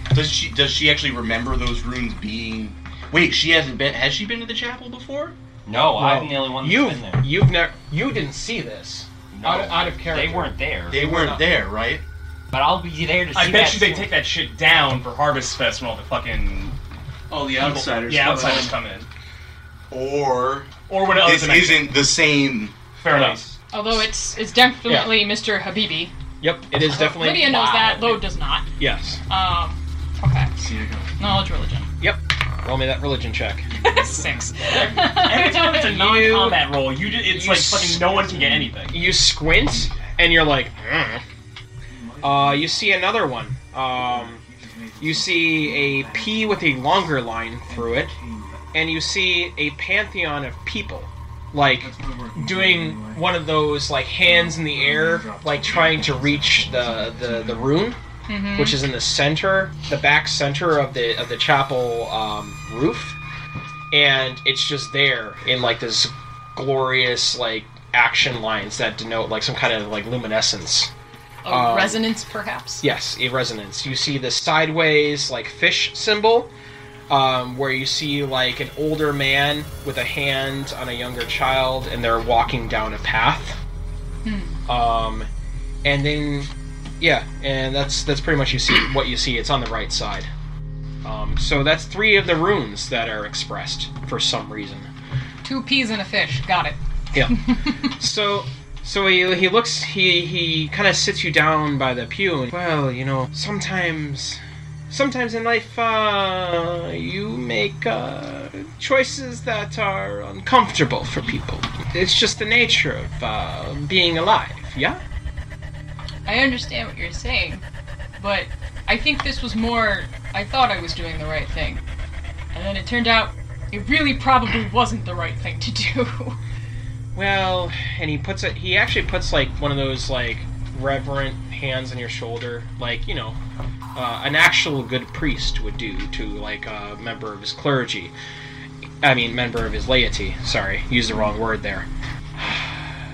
does she does she actually remember those runes being? Wait, she hasn't been. Has she been to the chapel before? No, I'm No. the only one that's You've been there. you've never you didn't see this. No, out of- out of character. They weren't there. They weren't there, right? But I'll be there to see I bet that you they soon. take that shit down for Harvest Fest when all the fucking All the outsiders. yeah come outsiders in. come in, Or or when others this isn't the same. fair enough. Although it's it's definitely Mr. Habibi. Yep, it is definitely Lydia knows wow. that. Lode does not. yes. Um. Okay. See you go. Knowledge religion. Yep. Roll me that religion check. Six. Every time it's a You- non-combat roll, you just, it's you like fucking no one can get anything. You squint and you're like, "Mm." uh, you see another one. Um, you see a P with a longer line through it, and you see a pantheon of people, like doing one of those like hands in the air, like trying to reach the the, the rune, which is in the center, the back center of the of the chapel um, roof, and it's just there in like this glorious like action lines that denote like some kind of like luminescence. A Uh, resonance, perhaps. Yes, a resonance. You see the sideways like fish symbol, um, where you see like an older man with a hand on a younger child, and they're walking down a path. Um, and then, yeah, and that's that's pretty much you see what you see. It's on the right side. Um, so that's three of the runes that are expressed for some reason. Two peas and a fish. Got it. Yeah. so so he, he looks he he kind of sits you down by the pew and well you know sometimes sometimes in life uh, you make uh, choices that are uncomfortable for people it's just the nature of uh, being alive yeah I understand what you're saying, but I think this was more. I thought I was doing the right thing, and then it turned out it really probably wasn't the right thing to do. well and he puts it he actually puts like one of those like reverent hands on your shoulder like you know uh, an actual good priest would do to like a member of his clergy i mean member of his laity sorry use the wrong word there